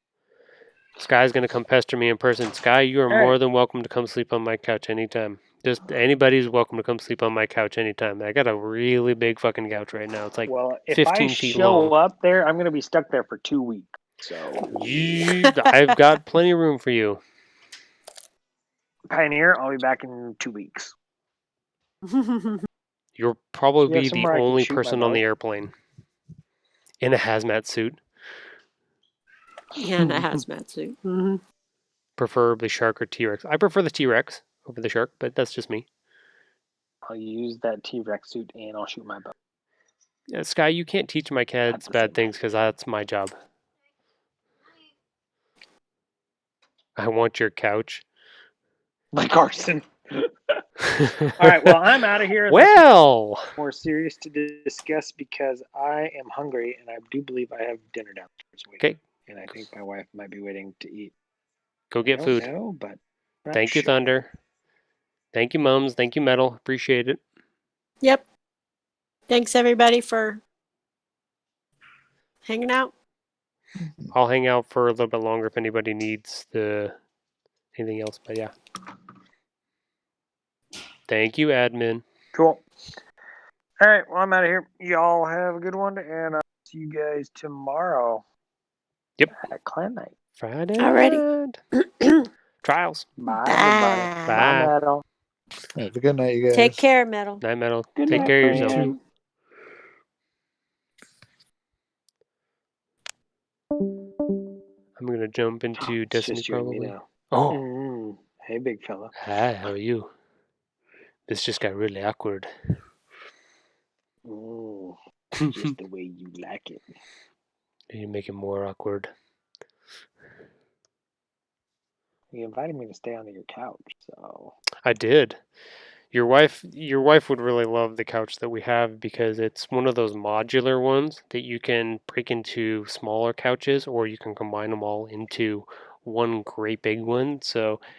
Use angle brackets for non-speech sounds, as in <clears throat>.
sky's going to come pester me in person sky you are All right. more than welcome to come sleep on my couch anytime just anybody's welcome to come sleep on my couch anytime i got a really big fucking couch right now it's like well, if 15 I feet show long. up there, I'm going to be stuck there for two weeks. So, "Yee, <laughs> I've got plenty of room for you. Pioneer, I'll be back in two weeks. You'll probably Yeah, be the somewhere I can only shoot my person on the bow. airplane in a hazmat suit, and a hazmat suit. Mhm. preferably shark or T Rex. I prefer the T Rex over the shark, but that's just me. I'll use that T Rex suit and I'll shoot my <laughs> bow. Yeah, Sky, you can't teach my kids bad percent. things because that's my job. I want your couch. Like Carson. All right, well, I'm out of here. <laughs> well, more serious to di- discuss because I am hungry and I do believe I have dinner downstairs waiting. Okay. And I think my wife might be waiting to eat. go I get don't food. know, but not Thank you, sure. Thunder. Thank you, Mums. Thank you, Metal. Appreciate it. Yep. Thanks everybody for hanging out. I'll hang out for a little bit longer if anybody needs the anything else. But yeah. Thank you, admin. Cool. All right, well, I'm out of here. Y'all have a good one, and I'll see you guys tomorrow. Yep. At Clan Night. Friday. Alrighty. night. <clears throat> Trials. Bye, everybody. Bye. Bye. Bye, Metal. Have a good night, you guys. Take care, metal. Night metal. Good Take night, care of friends. yourself. I'm gonna jump into Oh, It's Destiny just you and me probably. now. Oh. Mm, hey, big fella. Hi, how are you? This just got really awkward. Mm, you <laughs> just the way you like it. make it more awkward. You invited me to stay on your couch, so I did. Your wife your wife would really love the couch that we have because it's one of those modular ones that you can break into smaller couches or you can combine them all into one great big one. So